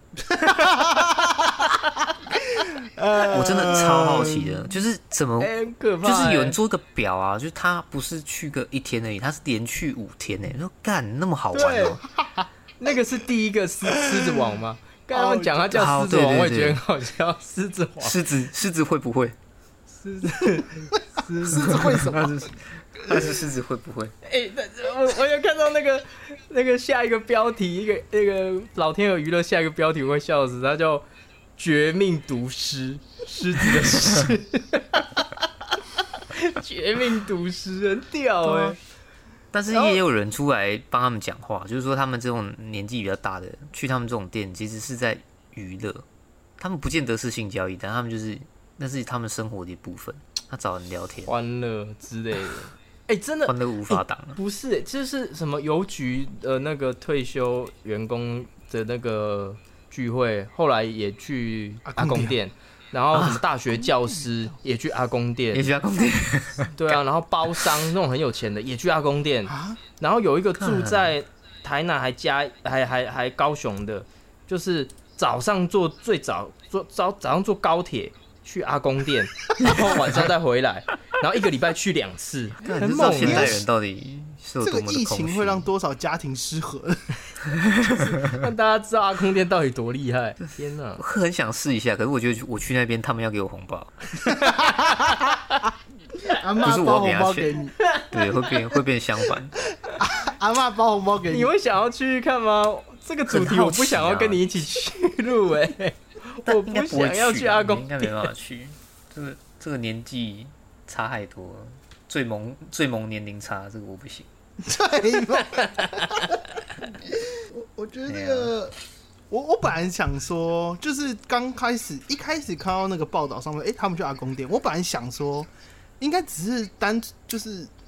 呃我真的超好奇的，就是怎么。哎很可怕就欸。是有人做一个表啊，就是他不是去个一天而已，他是连续五天欸呢、我说干那么好玩哦、那个是第一个狮狮子王吗？刚刚讲他叫好狮子王，对对我也觉得很好笑。狮子王，狮子狮子会不会？狮子狮狮子会 什么？那是那是狮子会不会？哎、那我 我有看到那个那个下一个标题，一个那个老天鹅娱乐下一个标题我会笑死，它叫《绝命毒师》，狮子的狮，绝命毒师很屌哎、对但是也有人出来帮他们讲话，就是说他们这种年纪比较大的去他们这种店，其实是在娱乐，他们不见得是性交易，但他们就是那是他们生活的一部分。他找人聊天，欢乐之类的。哎、真的欢乐无法挡啊！不是、哎就是什么邮局的那个退休员工的那个聚会，后来也去阿公阿公店店，然后什么大学教师也去阿公店哎也，许他公店对啊，然后包商那种很有钱的也去阿公店，啊，然后有一个住看在台南还加还还还高雄的，就是早上坐最早坐早早上坐高铁去阿公 店，然后晚上再回来，然后一个礼拜去两次，干很你知道猛现欸代人到底是有啊这多个么疫的空情虚会？让多少家庭失和？让大家知道阿公店到底多厉害。天哪、我很想试一下，可是我觉得我去那边他们要给我 红包，阿不妈是我包给红他包钱给你，对，会变会变相 反。阿妈包红包给你你。会想要去看吗？这个主题很好我不想要奇啊跟你一起去录哎、 但我应该不不会想要去去啊阿你应公该没办法去。这个这个年纪差太多了，最萌最萌年龄差，这个我不行。对吧？我我觉得这个，我我本来想说，就是刚开始一开始看到那个报道上面，哎、他们去阿公店，我本来想说，应该只是单就是